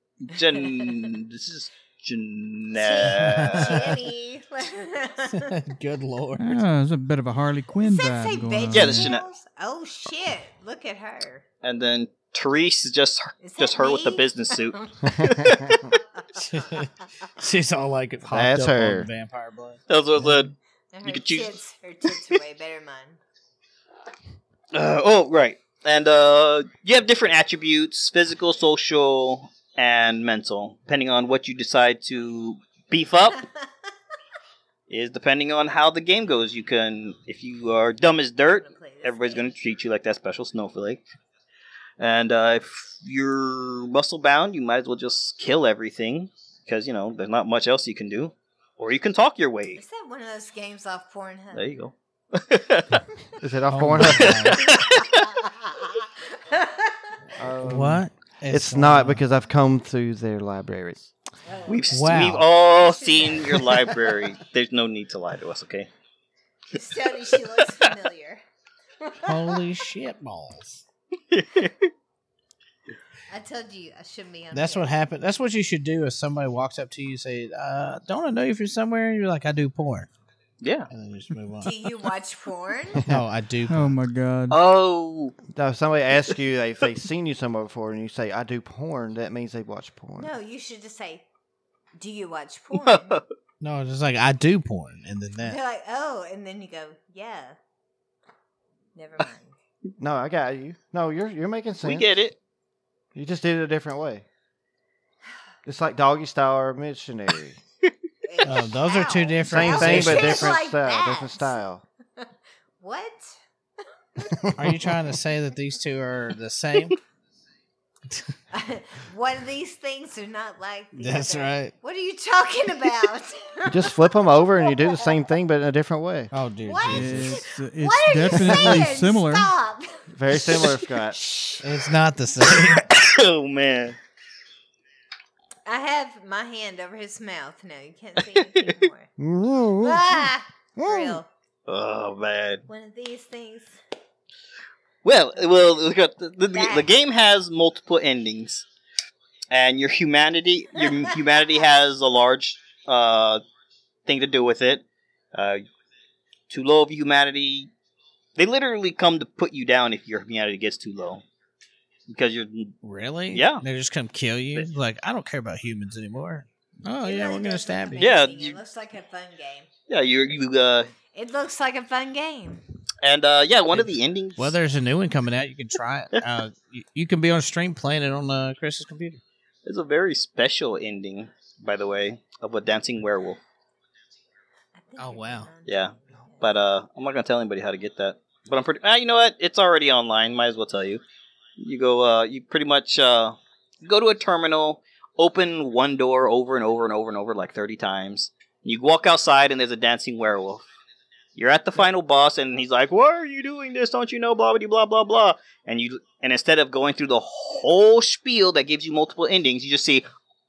Jen. this is Jeanette. Jenny. Good lord. Oh, there's a bit of a Harley Quinn Does vibe that say going Veggie on. Yeah, this is Jeanette. Tales? Oh shit! Look at her. and then Therese is just her- Is that just her with the me? business suit. She's all like hopped That's up her. on vampire blood. That was the Her You could choose- tits, her tits are way better than mine. Uh, oh, right. And uh, you have different attributes physical, social, and mental, depending on what you decide to beef up. is depending on how the game goes. You can, if you are dumb as dirt, er, everybody's going to treat you like that special snowflake. And uh, if you're muscle bound, you might as well just kill everything because, you know, there's not much else you can do. Or you can talk your way. Is that one of those games off Pornhub? There you go. Is it off Oh my Pornhub? God. Um, what? It's not because I've combed through their library. We've, s Wow. we've all seen your library. There's no need to lie to us, okay? Sony, she looks familiar. Holy shit balls. I told you I shouldn't be on. That's here. what happened. That's what you should do if somebody walks up to you and say, uh, don't I know you from somewhere? And you're like, I do porn. Yeah. And then you just move on. Do you watch porn? no, I do Oh porn. my god. Oh, Now, if somebody asks you if they've seen you somewhere before and you say, I do porn, that means they watch porn. No, you should just say, "Do you watch porn?" No. No, it's just like, I do porn. And then They're that. like, "Oh," and then you go, "Yeah." Never mind. No, I got you. No, you're you're making sense. we get it. You just did it a different way. It's like doggy style or missionary. Oh, those are two Ow. different Same How thing, is but it different like style. that? Different style. What? Are you trying to say that these two are the same? One of these things are not like the That's other. right. What are you talking about? You just flip them over and you do the same thing, but in a different way. Oh, dear What? Jesus. It's, it's what are definitely you saying? similar. Stop. Very similar, Scott. It's not the same. oh, man. I have my hand over his mouth now. You can't see anything more. ah, real. Oh, man. One of these things. Well, well, we got the, the, the That- game has multiple endings, and your humanity, your humanity has a large uh, thing to do with it. Uh, too low of humanity, they literally come to put you down if your humanity gets too low, because you're Really? Yeah. They're just gonna kill you. Like, I don't care about humans anymore. Oh It yeah, really we're gonna does stab look you. amazing. Yeah, amazing. you- It looks like a fun game. yeah you're you uh, It looks like a fun game. and uh, yeah one of the endings. Well, there's a new one coming out. You can try it. Uh, you, you can be on stream playing it on uh, Chris's computer. There's a very special ending, by the way, of a dancing werewolf. I think Oh, it wow. was on Yeah. TV. But uh, I'm not gonna tell anybody how to get that. But I'm pretty. Ah, you know what? It's already online. Might as well tell you. You go. Uh, you pretty much uh, go to a terminal, open one door over and over and over and over like 30 times. You walk outside and there's a dancing werewolf. You're at the final boss and he's like, "Why are you doing this? Don't you know?" Blah blah blah blah blah. And you and instead of going through the whole spiel that gives you multiple endings, you just see,